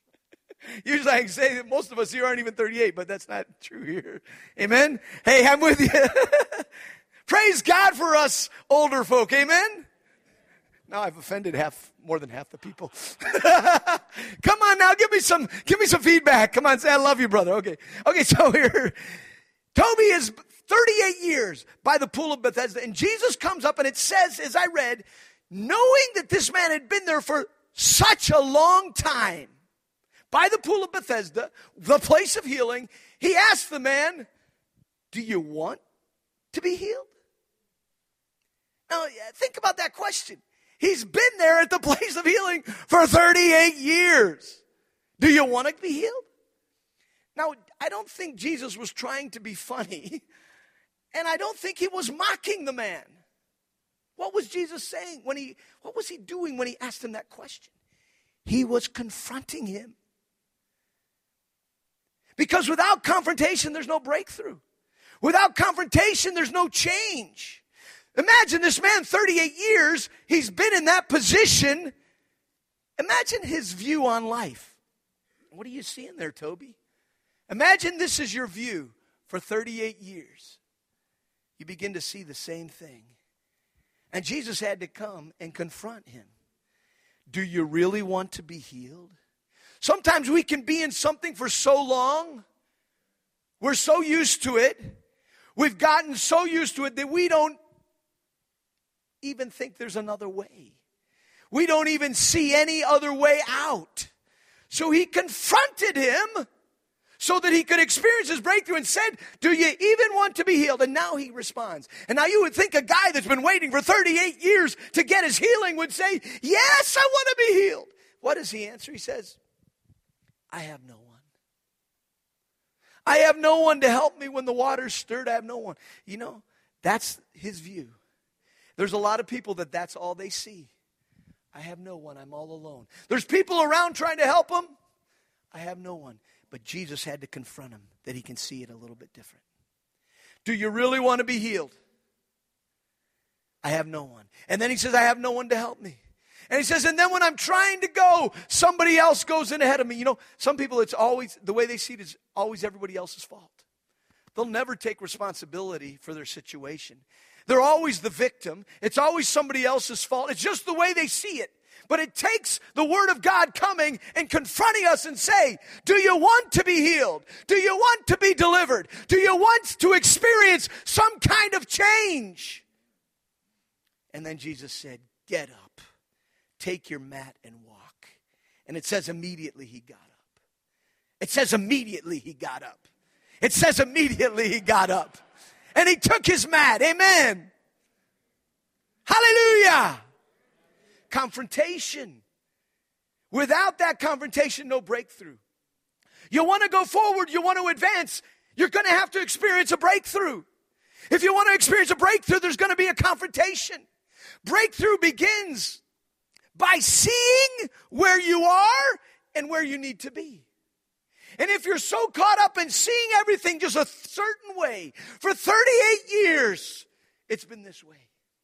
Usually I can say that most of us here aren't even 38, but that's not true here. Amen? Hey, I'm with you. Praise God for us older folk. Amen? Now I've offended half, more than half the people. Come on now, give me some, give me some feedback. Come on, say I love you, brother. Okay. Okay, so here, Toby is 38 years by the pool of Bethesda, and Jesus comes up and it says, as I read, knowing that this man had been there for such a long time, by the pool of Bethesda, the place of healing, he asked the man, Do you want to be healed? Now, think about that question. He's been there at the place of healing for 38 years. Do you want to be healed? Now, I don't think Jesus was trying to be funny, and I don't think he was mocking the man. What was Jesus saying when he, what was he doing when he asked him that question? He was confronting him. Because without confrontation, there's no breakthrough. Without confrontation, there's no change. Imagine this man, 38 years, he's been in that position. Imagine his view on life. What are you seeing there, Toby? Imagine this is your view for 38 years. You begin to see the same thing. And Jesus had to come and confront him. Do you really want to be healed? Sometimes we can be in something for so long, we're so used to it, we've gotten so used to it that we don't even think there's another way. We don't even see any other way out. So he confronted him so that he could experience his breakthrough and said, Do you even want to be healed? And now he responds. And now you would think a guy that's been waiting for 38 years to get his healing would say, Yes, I want to be healed. What does he answer? He says, I have no one. I have no one to help me when the water's stirred. I have no one. You know, that's his view. There's a lot of people that that's all they see. I have no one. I'm all alone. There's people around trying to help him. I have no one. But Jesus had to confront him that he can see it a little bit different. Do you really want to be healed? I have no one. And then he says, I have no one to help me. And he says, and then when I'm trying to go, somebody else goes in ahead of me. You know, some people, it's always, the way they see it is always everybody else's fault. They'll never take responsibility for their situation. They're always the victim. It's always somebody else's fault. It's just the way they see it. But it takes the word of God coming and confronting us and say, do you want to be healed? Do you want to be delivered? Do you want to experience some kind of change? And then Jesus said, get up. Take your mat and walk. And it says immediately he got up. It says immediately he got up. It says immediately he got up. And he took his mat. Amen. Hallelujah. Confrontation. Without that confrontation, no breakthrough. You want to go forward, you want to advance, you're going to have to experience a breakthrough. If you want to experience a breakthrough, there's going to be a confrontation. Breakthrough begins by seeing where you are and where you need to be. And if you're so caught up in seeing everything just a certain way, for 38 years, it's been this way.